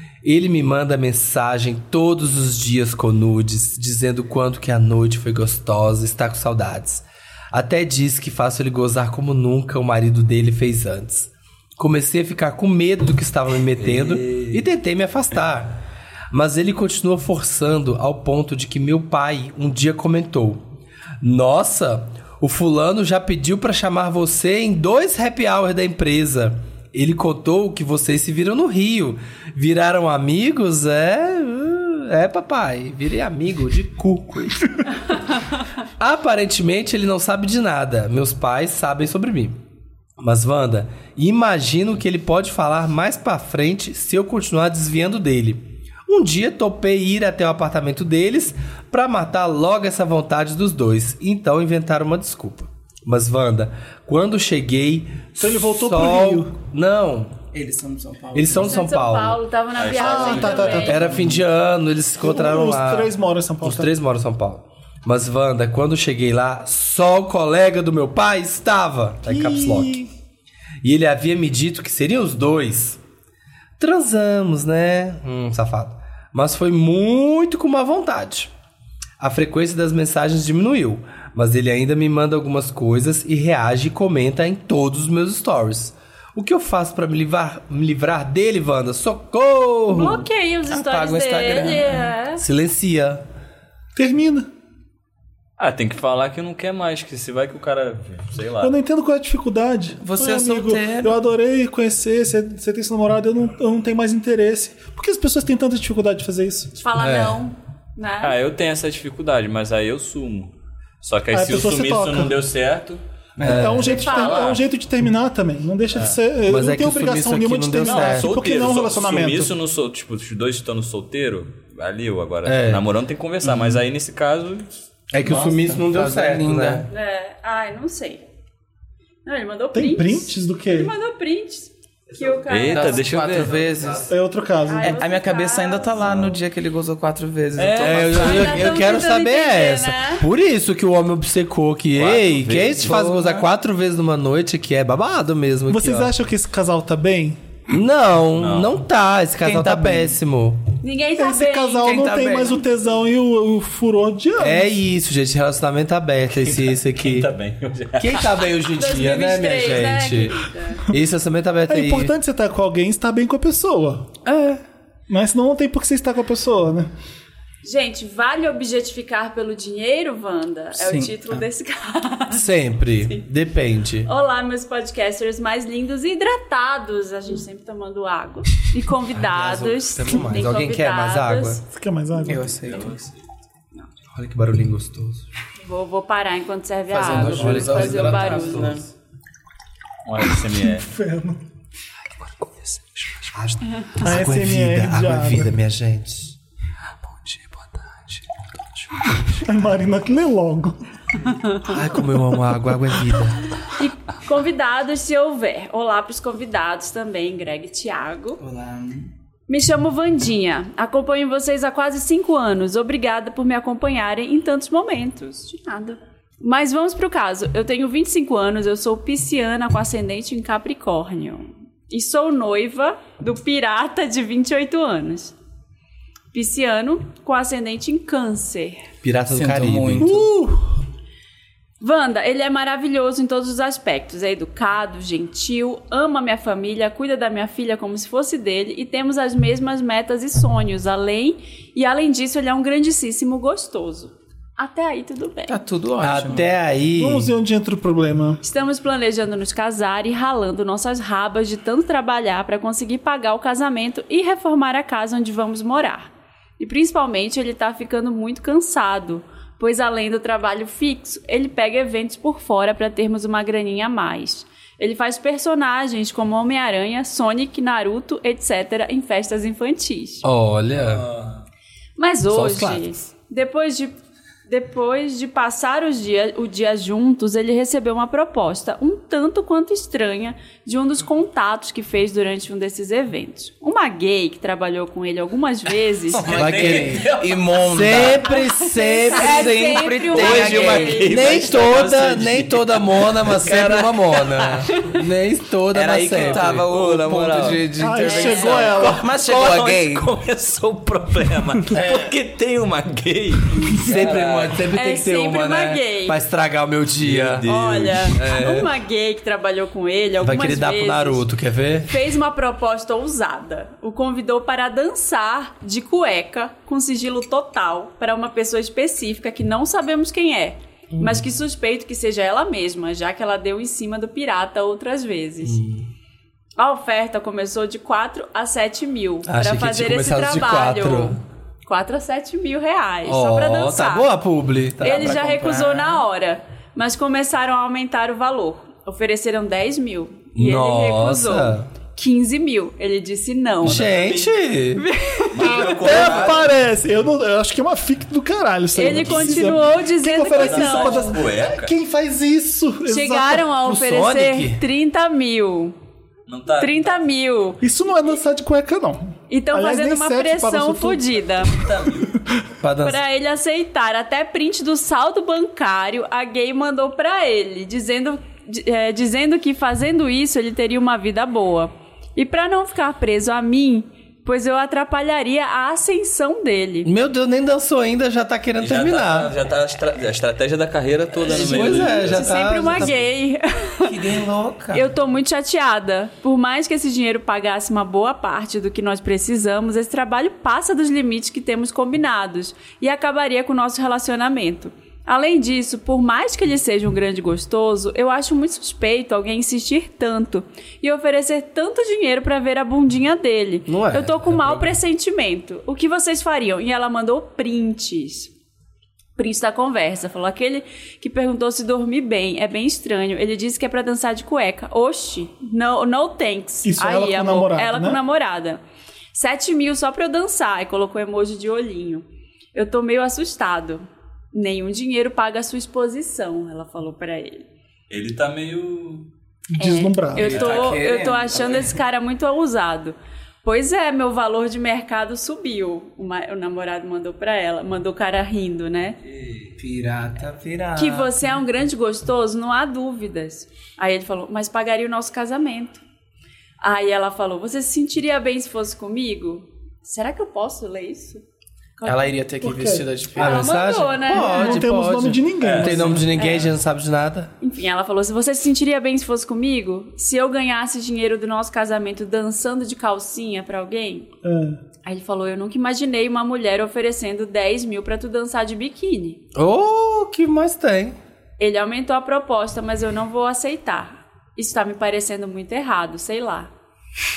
Ele me manda mensagem todos os dias com nudes, dizendo quanto que a noite foi gostosa, está com saudades. Até diz que faço ele gozar como nunca o marido dele fez antes. Comecei a ficar com medo do que estava me metendo e tentei me afastar. Mas ele continua forçando ao ponto de que meu pai um dia comentou: nossa, o fulano já pediu pra chamar você em dois happy hours da empresa. Ele contou que vocês se viram no Rio. Viraram amigos? É. uh, É, papai. Virei amigo de cuco. Aparentemente, ele não sabe de nada. Meus pais sabem sobre mim. Mas, Wanda, imagino que ele pode falar mais pra frente se eu continuar desviando dele. Um dia topei ir até o apartamento deles pra matar logo essa vontade dos dois. Então inventaram uma desculpa. Mas, Wanda, quando cheguei. Então ele voltou pro Rio. Não, Eles são de São Paulo. eles são de São, Paulo. tava na viagem. tá, tá, tá, também. Era fim de ano, eles se encontraram Os lá. três moram em São Paulo. tá? Os três moram em São Paulo. Mas, Wanda, quando cheguei lá, só o colega do meu pai estava. Tá em caps lock. E ele havia me dito que seriam os dois. Transamos, né? Hum, safado. Mas foi muito com má vontade. A frequência das mensagens diminuiu, mas ele ainda me manda algumas coisas e reage e comenta em todos os meus stories. O que eu faço pra me livrar, me livrar dele, Wanda? Socorro! Bloqueia os Apaga o stories Uhum. Instagram. dele. é. Silencia. Termina. Ah, tem que falar que não quer mais, que se vai que o cara, sei Ah. lá. Eu não entendo qual é a dificuldade. Oi, Você é amigo, solteiro. Eu adorei conhecer, você você tem seu namorado, eu não, eu não tenho mais interesse. Por que as pessoas têm tanta dificuldade de fazer isso? Falar É. não, né? Ah, eu tenho essa dificuldade, mas aí eu sumo. Só que aí, Aí a se eu pessoa se sumir, se toca. não deu certo, É, um, jeito de ter- Fala. é um jeito de terminar também. Não deixa de ser. eh, não Mas é tem que sumir isso obrigação aqui nenhuma não de deu é terminar. certo. Porque Por que não um só- relacionamento? Sumir isso não sou, tipo, os dois estando solteiro, valeu agora. É. Namorando tem que conversar, mas aí nesse caso, É que o sumiço não deu frase certo, linda. né? É, ai, não sei. Não, ele mandou Tem prints. prints do quê? Ele mandou prints. Que o cara. Eita, Das deixa eu quatro ver. vezes. É outro caso. Ai, É, você a minha cabeça tá- ainda tá lá no dia que ele gozou quatro vezes. eu tô É, passada. eu, eu- eu Ainda tão quero tentando saber entender, essa. né? Por isso que o homem obcecou que, Quatro ei, que vezes. esse faz Porra. gozar quatro vezes numa noite, que é babado mesmo. aqui, Vocês ó. acham que esse casal tá bem? Não, não, tá. Esse casal Quem tá, tá bem? péssimo. Ninguém tá Esse bem. casal quem não tá tem bem? mais o tesão e o, o furor de anos. É isso, gente. Relacionamento aberto, esse, esse aqui. tá bem. Quem tá bem hoje em dia, né, minha 2023, né, gente? Esse relacionamento aberto É aí. importante você estar com alguém e estar bem com a pessoa. Mas senão não tem por que você estar com a pessoa, né? Gente, vale objetificar pelo dinheiro, Wanda? É Sim. o título desse caso. Sempre. Depende. Olá, meus podcasters mais lindos e hidratados. A gente sempre tomando água. E convidados. Aliás, temos mais. Tem Alguém quer mais convidados. água? Fica mais água. Eu aceito. Olha que barulhinho gostoso. Vou, vou parar enquanto serve a Fazendo água. os pra olhos aos fazer o hidratados, barulho. né? Um ASMR. Inferno. Água é ASMR vida, de água é água. vida, minha gente. Ai, Marina, lê logo. Ai, como eu amo água, água é vida. E convidados, se houver. Olá pros convidados também, Greg e Thiago. Olá. Me chamo Vandinha. Acompanho vocês há quase cinco anos. Obrigada por me acompanharem em tantos momentos. De nada. Mas vamos pro caso. Eu tenho 25 anos, eu sou pisciana com ascendente em Capricórnio. E sou noiva do pirata de 28 anos. Pisciano com ascendente em Câncer. Pirata do Sinto Caribe. muito. Wanda, ele é maravilhoso em todos os aspectos. É educado, gentil, ama minha família, cuida da minha filha como se fosse dele e temos as mesmas metas e sonhos. Além e além disso, ele é um grandíssimo gostoso. Até aí tudo bem. Tá tudo ótimo. Até aí. Vamos ver onde entra o problema. Estamos planejando nos casar e ralando nossas rabas de tanto trabalhar para conseguir pagar o casamento e reformar a casa onde vamos morar. E principalmente ele tá ficando muito cansado, pois além do trabalho fixo, ele pega eventos por fora para termos uma graninha a mais. Ele faz personagens como Homem-Aranha, Sonic, Naruto, etc. em festas infantis. Olha. Mas Só os hoje, clássicos. depois de, depois de passar os dia, o dia juntos, ele recebeu uma proposta um tanto quanto estranha de um dos contatos que fez durante um desses eventos. Uma gay que trabalhou com ele algumas vezes. Vai querer. Imunda. Sempre, sempre, É sempre um sempre tem. uma Hoje alguém. uma gay vai nem estar toda, dançando. nem toda mona, mas sempre uma mona. Nem toda, Era mas aí que sempre. tava o, Ô, na moral. ponto de, de Ai, intervenção. chegou ela. é Mas chegou a gay. Começou o problema. Porque tem uma gay. Sempre, uma, sempre É tem que ter sempre uma, uma né? gay. Pra estragar o meu dia. Olha, uma gay que trabalhou com ele É. Vai algumas querer vezes. dar pro Naruto, quer ver? Fez uma proposta ousada. O convidou para dançar de cueca com sigilo total para uma pessoa específica que não sabemos quem é, Hum. mas que suspeito que seja ela mesma, já que ela deu em cima do pirata outras vezes. Hum. A oferta começou de 4 a 7 mil Achei para que tinha fazer esse começado de trabalho. quatro. 4 a 7 mil reais, Ó, só para dançar. tá boa a publi. Tá Ele pra já comprar. recusou na hora, mas começaram a aumentar o valor. Ofereceram 10 mil e ele recusou. Nossa. 15 mil. Ele disse não. Gente, Até parece. Eu, não- eu acho que é uma fic do caralho. Isso aí. Ele Não precisa- continuou dizendo que, oferece isso pra não. dançar? Cueca? Quem faz isso? Chegaram a Pro oferecer Sonic? 30 mil. Não tá. 30 mil. Exato. Isso não é dançar de cueca, não. E estão Aliás, fazendo nem uma sete para o pressão futuro. fodida. pra dançar. Pra ele aceitar até print do saldo bancário, a gay mandou pra ele, dizendo, di- eh, dizendo que fazendo isso ele teria uma vida boa. E pra não ficar preso a mim, pois eu atrapalharia a ascensão dele. Meu Deus, nem dançou ainda, já tá querendo Já terminar. tá, já tá a, estra- a estratégia da carreira toda né, no meio. Pois do- é, já tá. Assim, Sempre uma já tá- gay. Que gay louca. Eu tô muito chateada. Por mais que esse dinheiro pagasse uma boa parte do que nós precisamos, esse trabalho passa dos limites que temos combinados e acabaria com o nosso relacionamento. Além disso, por mais que ele seja um grande gostoso, eu acho muito suspeito alguém insistir tanto e oferecer tanto dinheiro pra ver a bundinha dele. Não é, eu tô com é mau problema. pressentimento. O que vocês fariam? E ela mandou prints. Prince da conversa. Falou aquele que perguntou se dormi bem. É bem estranho. Ele disse que é pra dançar de cueca. Oxi, no, no thanks. Isso, ela com amor, namorada, Ela né? com namorada. 7 mil só pra eu dançar. E colocou emoji de olhinho. Eu tô meio assustado. Nenhum dinheiro paga a sua exposição, ela falou pra ele. Ele tá meio. Deslumbrado. É, Eu tô, tá eu querendo, tô achando esse cara muito ousado. Pois é, meu valor de mercado subiu. O, ma- o namorado mandou pra ela, mandou o cara rindo, né? Pirata, pirata. Que você é um grande gostoso, não há dúvidas. Aí ele falou, mas pagaria o nosso casamento. Aí ela falou, você se sentiria bem se fosse comigo? Será que eu posso ler isso? Ela iria ter que ir quê? Ah, vestida de A pirata. Ah, mensagem? mandou, né? Pode, Não temos pode. nome de ninguém. né? Não tem nome de É. ninguém, a gente não sabe de nada. Enfim, ela falou, se você se sentiria bem se fosse comigo? Se eu ganhasse dinheiro do nosso casamento dançando de calcinha pra alguém? É. Aí ele falou, eu nunca imaginei uma mulher oferecendo 10 mil pra tu dançar de biquíni. Ô, que mais tem? Ele aumentou a proposta, mas eu não vou aceitar. Isso tá me parecendo muito errado, sei lá.